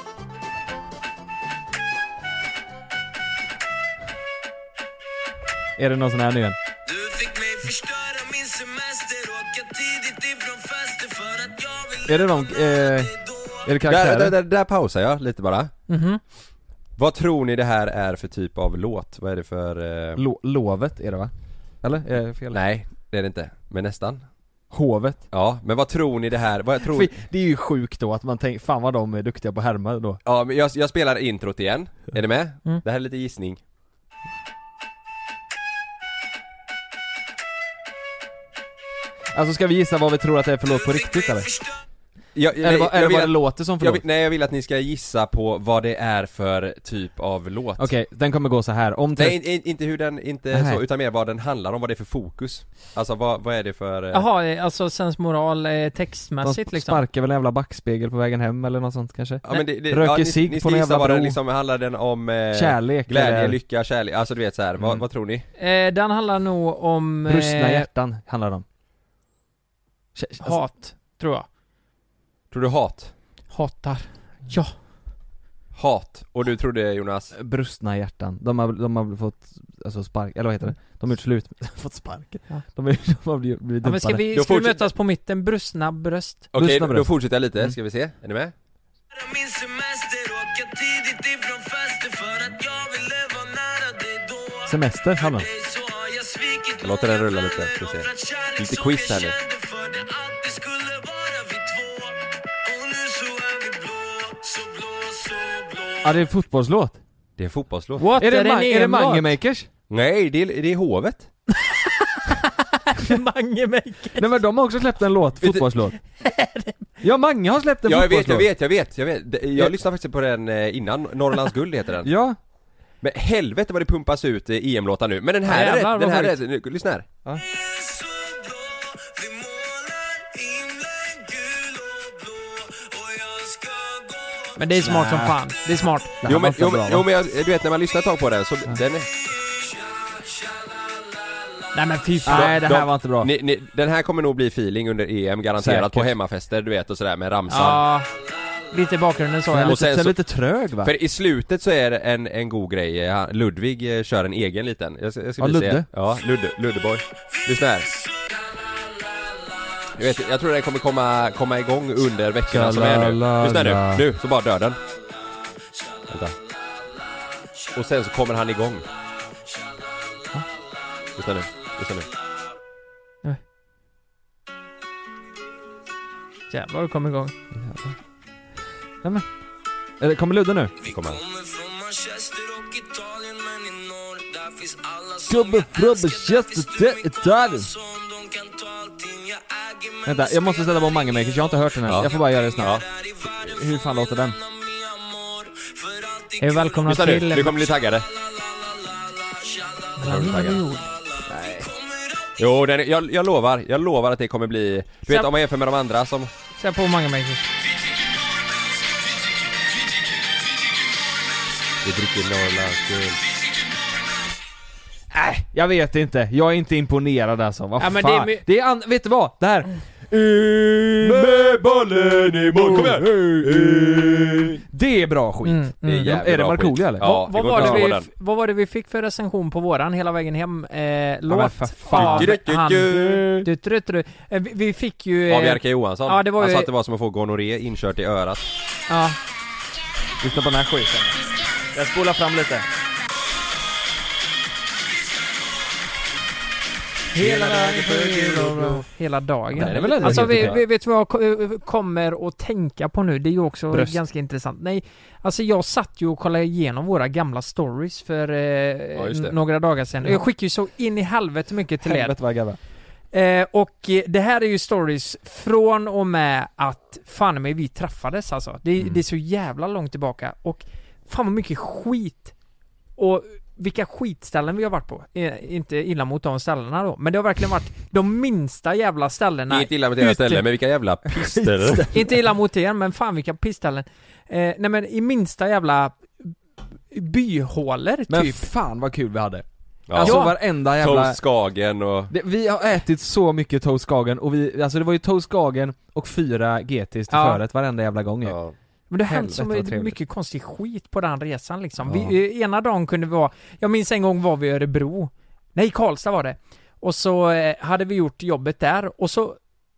Är det någon sån här nu igen? Du fick mig förstöra min semester Åka tidigt ifrån fester för att jag vill Är det någon, eh, är det Där, karaktärer? där, där, där pausar jag lite bara. Mhm. Vad tror ni det här är för typ av låt? Vad är det för... Eh... Lo- lovet är det va? Eller? Är det fel? Nej, det är det inte. Men nästan. Hovet? Ja, men vad tror ni det här... Vad jag tror... Fy, Det är ju sjukt då att man tänker, fan vad de är duktiga på att härma då. Ja, men jag, jag spelar introt igen. Är ni med? Mm. Det här är lite gissning. Alltså ska vi gissa vad vi tror att det är för låt på riktigt eller? Jag, Eller vad, eller vill vad det att- låter som för jag låt? vill, Nej, jag vill att ni ska gissa på vad det är för typ av låt. Okej, den kommer gå så här. om Nej, tre... in, in, inte hur den, inte Nej. så, utan mer vad den handlar om, vad det är för fokus. Alltså vad, vad är det för... eh, Jaha, eh, alltså sensmoral eh, De textmässigt liksom? sparkar väl en jävla backspegel på vägen hem eller något sånt kanske? Ja, men det, det, Röker ja, ni- cigg ni på ska en gissa jävla vad den bro. liksom, handlar den om eh, Kärlek glädje, eller- lycka, kärlek, alltså du vet så här, vad, Mm. vad tror ni? Eh, den handlar nog om... eh, Brustna hjärtan handlar det om. Kä- Alltså, Hat, tror jag. Tror du hat? Hatar. Ja. Hat? Och du trodde Jonas? brustna hjärtan. De har, de har fått, alltså spark, eller vad heter det? De har gjort slut, fått spark. Ja. De, är, de har blivit, blivit ja men ska dumpade. vi, Då ska vi fortsätter- mötas på mitten? Brustna bröst. Okej, Lyssna på då det. fortsätter jag lite, Mm. ska vi se, är ni med? Förstöra min semester Åka tidigt ifrån fester för att jag vill vara nära dig då Semester För handlar det om. dig så har jag svikit Jag låter den många rulla lite, vänner, ska vi se. offrat kärlek Lite som quiz jag här nu. kände För det alltid skulle vara vi två Och nu så är vi blå, så blå, så blå Ja det är fotbollslåt. Det är en fotbollslåt. What? Är det, Ma- en är det egen Mange låt? Makers? Nej, det är, det är hovet. Mange Maker. Nej men de har också släppt en låt, Vet du- fotbollslåt. Ja Mange har släppt en Ja, jag vet, fotbollslåt. jag vet, jag vet, jag vet. Det- Jag Jag- lyssnade faktiskt på den eh, innan, Norrlands guld heter den. Ja. Men helvete vad det pumpas ut eh, EM-låtar nu. Men den här Ja, är jävlar, rätt, den vad här är rätt, nu, lyssna här. så blå Vi målar himlen gul och blå Och jag ska gå Men det är smart som Nä. fan. Det är smart. Det här Jo var men, inte jo, bra, men, va? jo, men jag, du vet när man lyssnar ett tag på den så, den är, Nej men fy fan. Nej det här de- var inte bra. ni, ni, den här kommer nog bli feeling under EM garanterat Säkert. på hemmafester du vet och sådär med ramsan. Ja. Lite i bakgrunden så Den är ja. och lite, sen den är så- lite trög va? För i slutet så är det en, en god grej, Eh, han- Ludvig eh, kör en egen liten, jag ska, jag ska Ja, visa er. Ludde. Ja, Ludde, Luddeboy Lyssna här jag, vet, jag tror den kommer komma, komma igång under veckorna som är nu Lyssna nu, nu, så bara dör den Vänta Och sen så kommer han igång Lyssna nu, lyssna nu Jävlar du kom igång. Eller, kommer Ludde nu? Vi Kommer. kommer från Manchester och Italien men i norr där finns alla Kommer från Manchester till Italien. Vänta, jag måste ställa på Mange Makers, jag har inte hört den än. Ja. Jag får bara göra det snabbt. Ja. Hur fan låter den? Hej och välkomna Lyssna nu, till... nu kommer ni bli taggade Mellan himmel och jord. Jo, den, är- jag, jag lovar, jag lovar att det kommer bli Du vet om man jämför med de andra som Sätt på Mange Makers. Vi dricker Norrlandsguld Nej, jag vet inte. Jag är inte imponerad alltså. Vad Ja, fan? men Det är, det är my- an... Vet du vad? Det här. In med bollen i mål. Kom igen! Det är bra skit. Mm, Det mm. är jävligt Är det bra Markoolio, skit. eller? Ja, vad, går var inte att det vi, slå den. vad var det vi fick för recension på våran hela vägen hem eh, men låt för fan. av Du, du, han... du. Du, du, du. Eh, Vi, vi fick ju... eh, Av Jerka Johansson? ja, det var Han ju- sa att det var som att få gonorré inkört i örat eh, ja. Lyssna på den här skiten. Jag spolar fram lite. Hela dagen Hela dagen. Den är väl ändå alltså helt vi, okej. vi, vet du vad jag ko- eh, kommer att tänka på nu? Det är ju också Bröst. ganska intressant. Nej, alltså jag satt ju och kollade igenom våra gamla stories för eh, just det. n- några dagar sedan. Och Jag skickade ju så in i helvete mycket till er. Helvete vad jag garvar. Eh, och eh, det här är ju stories från och med att fan mig vi träffades alltså. Det, är- Mm. det är så jävla långt tillbaka och fan vad mycket skit och vilka skitställen vi har varit på. Eh, inte illa mot de ställena då, men det har verkligen varit de minsta jävla Det är ställena. Inte illa med deras Ut- ställe, men vilka jävla pister Inte illa mot er, men fan vilka pissställen. Eh, nej men i minsta jävla byhålor Men typ. fan vad kul vi hade. Ja. Alltså Ja. varenda jävla... Toast Skagen och... Det, vi har ätit så mycket Toast Skagen och vi, alltså det var ju Toast Skagen och fyra GTs till Ja. förrätt varenda jävla gång ju. Ja. Men det har hänt så Helvete, vad mycket trevligt. mycket konstig skit på den resan liksom. Ja. Vi, eh, ena dagen kunde vi vara, jag minns en gång var vi i Örebro. Nej, Karlstad var det. Och så eh, hade vi gjort jobbet där och så